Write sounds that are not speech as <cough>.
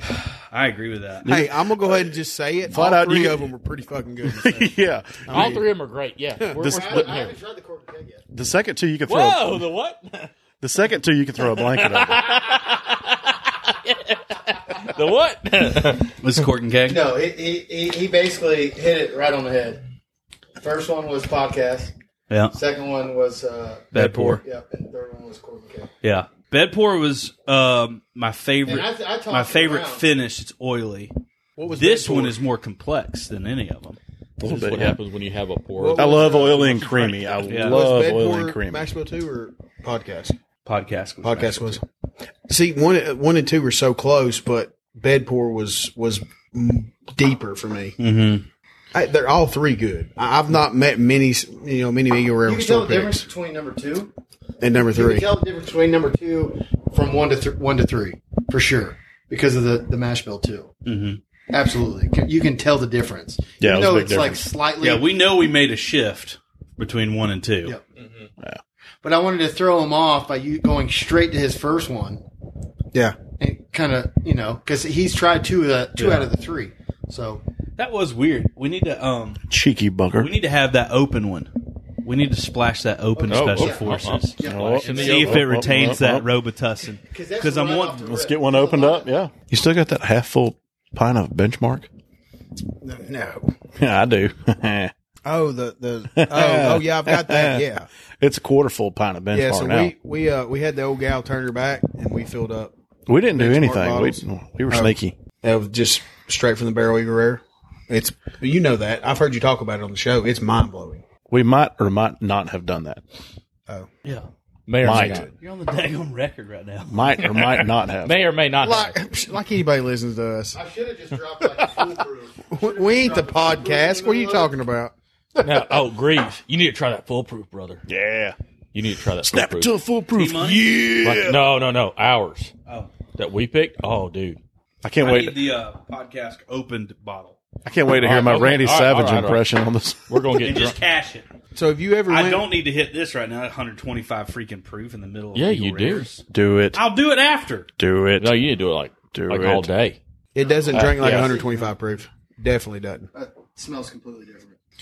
I agree with that. hey, I'm gonna go ahead and just say it. Flat All out, you three get- of them were pretty fucking <laughs> good. yeah. All three of them are great. Yeah, we're, This- we're I, splitting I here. haven't tried the corn keg yet. The second two you can throw Whoa, the what? <laughs> the second two you can throw a blanket over. the what? This is Corton Keg. No, he, he, he, he basically hit it right on the head. First one was podcast. Yeah. Second one was uh, Bed Poor. yeah, and third one was corn keg. Yeah. Bed Poor was um, my And favorite. I, I talked my favorite around. finish. It's oily. what was This that one for? is more complex than any of them. A little This is bit, what yeah. happens when you have a poor. I love oily and creamy. I Yeah. love was Bedford oily and Oh, creamy. Maxwell two or podcast. Podcast. was Podcast was. See, one one and two were so close, but Bedpour was was m- deeper for me. Mm-hmm. Mhm. I, they're all three good. I, I've not met many, s- you know, many many You rare can tell store the difference picks between number two. and number You can three. tell the difference between number two from one to th- one to three for sure because of the the mash bill too. Mhm. Absolutely, Can- you can tell the difference. Yeah, it Even was a though big it's like difference. slightly. Yeah, we know we made a shift between one and two. Yeah. but I wanted to throw him off by you going straight to his first one Yeah. and kind of you know because he's tried two of the two Yeah. out of the three. So That was weird. We need to um Cheeky Oh, bugger. we need to have that open one. We need to splash that open Oh, special yeah. forces. yeah, Oh, In the See if it oh, oh, retains oh, that oh. <laughs> Robitussin. that's Because I'm right one. off the <laughs> Let's rip. get one opened up. Yeah. You still got that half full pint of benchmark? <laughs> No. Yeah, I do. <laughs> Oh, the the <laughs> oh, oh yeah, I've got that. Yeah, it's a quarter full pint of benchmark yeah. So now. we we uh we had the old gal turn her back and we filled up. We, didn't do Benchmark anything. bottles. We, we were sneaky. That was just straight from the barrel Eagle Rare. It's you know that I've heard you talk about it on the show. It's mind blowing. We might or might not have done that. Yeah. May or may Might. not. You're on the daggone record <laughs> right now. Might or might not have. May or may not. have. Like <laughs> like anybody listens to us. I should have just dropped like a foolproof. We- <laughs> We ain't the podcast. What are you talking about? Now, oh, Greaves, you need to try that foolproof, brother. Yeah. You need to try that Snap it foolproof. to a foolproof. T-Money? Yeah. Like, no, no, no. Ours Oh. that we picked. Oh, dude. I can't I wait. need the uh, podcast opened bottle. I can't wait to All hear right, my okay. Randy All right, Savage all right, all right. impression on this. We're gonna <laughs> get And just drunk. cash it. So have you ever? I went- don't need to hit this right now. 125 freaking proof in the middle of Yeah, legal you do. rares. Do it. I'll do it after. Do it. No, you need to do it like Do like it. all day. It doesn't drink Uh, like yeah. 125 proof. Definitely doesn't. That smells completely different.